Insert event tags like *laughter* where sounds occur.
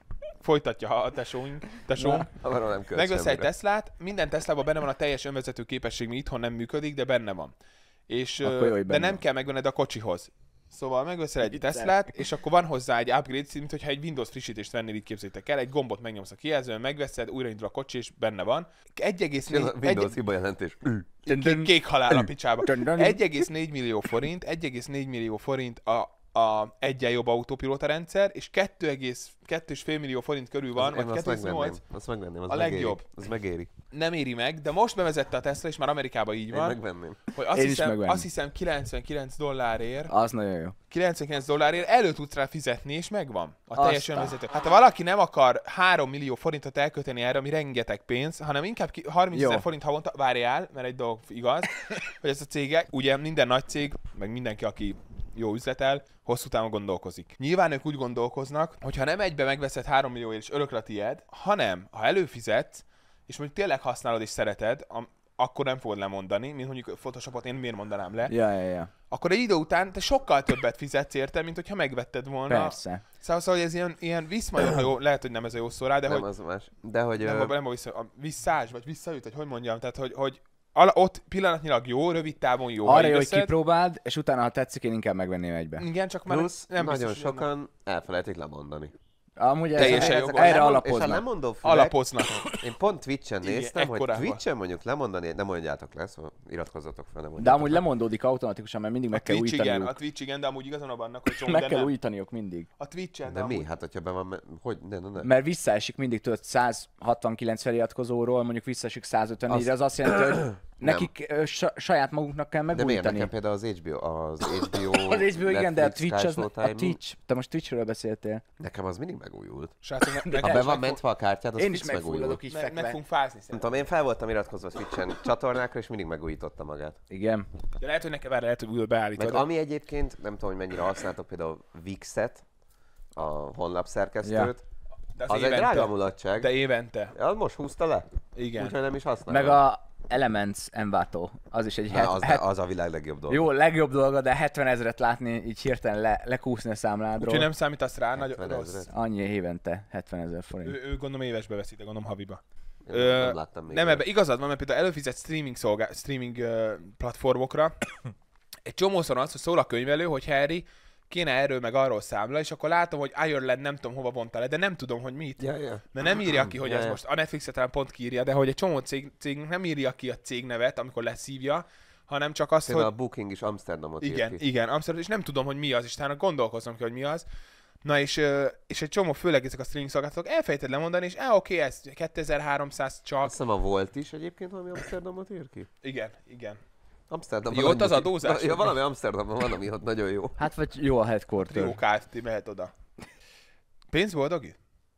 folytatja a tesónk, tesóm. Arról nem Megveszel egy. Teslát, minden Teslában benne van a teljes önvezető képesség, mi itthon nem működik, de benne van. És, Akkor jó, hogy de benne nem van. kell megvenned a kocsihoz. Szóval megveszel egy. Teslát, és akkor van hozzá egy upgrade, mint hogyha egy Windows frissítést vennél, így képzeljétek el, egy gombot megnyomsz a kijelzőn, megveszed, újraindul a kocsi, és benne van. Jön 1,4 a Windows hiba jelentés. Kék, halál a picsába. Dun, dun. 1,4 millió forint, 1,4 millió forint a, a egyen jobb autopilota rendszer, és 2,5 millió forint körül van, Én vagy azt megvenném, 2,8. azt megvenném, az A megéri. legjobb. Az megéri. Nem éri meg, de most bevezette a Tesla, és már Amerikában így Én van, megvenném. hogy azt Én is hiszem, megvenném. azt hiszem 99 dollárért, Az nagyon jó. 99 dollárért elő tudsz rá fizetni, és megvan. A teljes önvezető. Hát ha valaki nem akar 3 millió forintot elkölteni erre, ami rengeteg pénz, hanem inkább ki- 30 ezer forint havonta, várjál, mert egy dolog igaz, *laughs* hogy ez a cégek, ugye minden nagy cég, meg mindenki, aki jó üzletel, hosszú távon gondolkozik. Nyilván ők úgy gondolkoznak, hogy ha nem egybe megveszed 3 millióért és örökre a tied, hanem ha előfizetsz, és mondjuk tényleg használod és szereted, akkor nem fogod lemondani, mint mondjuk Photoshopot én miért mondanám le, Ja, ja, ja. akkor egy idő után te sokkal többet fizetsz érte, mint hogyha megvetted volna. Persze. Szóval, szóval hogy ez ilyen, ilyen visszmajor, ha jó, lehet, hogy nem ez a jó szó rá, de nem hogy az más. De hogy... nem, ö, nem, nem a vissza, a visszás, vagy visszajut, hogy hogy mondjam, tehát hogy, hogy ala, ott pillanatnyilag jó, rövid távon jó. Arra jó, hogy kipróbáld, és utána, ha tetszik, én inkább megvenném egybe. Igen, csak már Plusz nem nagyon biztos, sokan elfelejtik lemondani. Amúgy ez, Teljesen ez, jogos. erre lemond- És a alapoznak. lemondó fülek, alapoznak. én pont Twitch-en Igen, néztem, hogy ekkorában. Twitch-en mondjuk lemondani, nem mondjátok le, szóval iratkozzatok fel, nem De amúgy le. lemondódik automatikusan, mert mindig A meg kell Twitch igen, a újítaniuk. Twitch igen, de amúgy igazán vannak, hogy *laughs* csomó, Meg de kell nem. újítaniuk mindig. A Twitch-en, De mi? amúgy- Hát, hogyha be van, hogy? Ne, ne, ne. Mert visszaesik mindig tudod 169 feliratkozóról, mondjuk visszaesik 154-re, az azt jelenti, hogy *coughs* nekik ö, sa- saját maguknak kell De miért megújítani. nekem például az HBO, az *laughs* HBO, Az HBO igen, de a Netflix, Twitch, az, a Twitch, te most Twitchről beszéltél. Nekem az mindig megújult. Srácok, meg, Ha be van mentve a kártyád, az Én is megújult. megfulladok így meg, meg fogunk fázni Nem szerintem. tudom, én fel voltam iratkozva Twitch-en csatornákra, és mindig megújította magát. Igen. De lehet, hogy nekem várj, lehet, hogy újra beállítod. Meg ami egyébként, nem tudom, hogy mennyire használtok, például Wixet, a honlap szerkesztőt, de az egy évente. drága mulatság. De évente. Ja, most húzta le, Igen. úgyhogy nem is használom. Meg a Elements Envato, az is egy Na, het, az, het, az a világ legjobb dolog. jó, legjobb dolga, de 70 ezeret látni, így hirtelen le, lekúszni a számládról. Úgyhogy nem számítasz rá, nagyon 70 rossz. ezret. Annyi évente, 70 ezer forint. Ő, ő gondolom évesbe veszi, de gondolom haviba. Én Ö, nem láttam még. Nem, ebbe igazad van, mert például előfizet streaming, szolgál, streaming uh, platformokra. *coughs* Egy csomószor az, hogy szól a könyvelő, hogy Harry, kéne erről meg arról számla, és akkor látom, hogy Ireland nem tudom hova vonta le, de nem tudom, hogy mit. Ja, ja. Mert nem írja ki, hogy Ja, ez ja. most, a Netflix-et talán pont kiírja, de hogy egy csomó cég, cég nem írja ki a cég nevet, amikor leszívja, hanem csak azt, Például hogy a Booking is Amsterdamot igen, ki. igen, Amsterdam, és nem tudom, hogy mi az, és utána gondolkozom ki, hogy mi az. Na és, és egy csomó, főleg ezek a streaming szolgáltatók elfejted lemondani, és á, oké, ez 2300 csak. Azt hiszem a Volt is egyébként valami Amsterdamot ír ki. Igen, igen. Amsterdamban Jó, ott az adózás? Ja, valami Amsterdamban van, ami ott nagyon jó. Hát vagy jó a headquarter. Trió Kft. mehet oda. Pénzboldogi?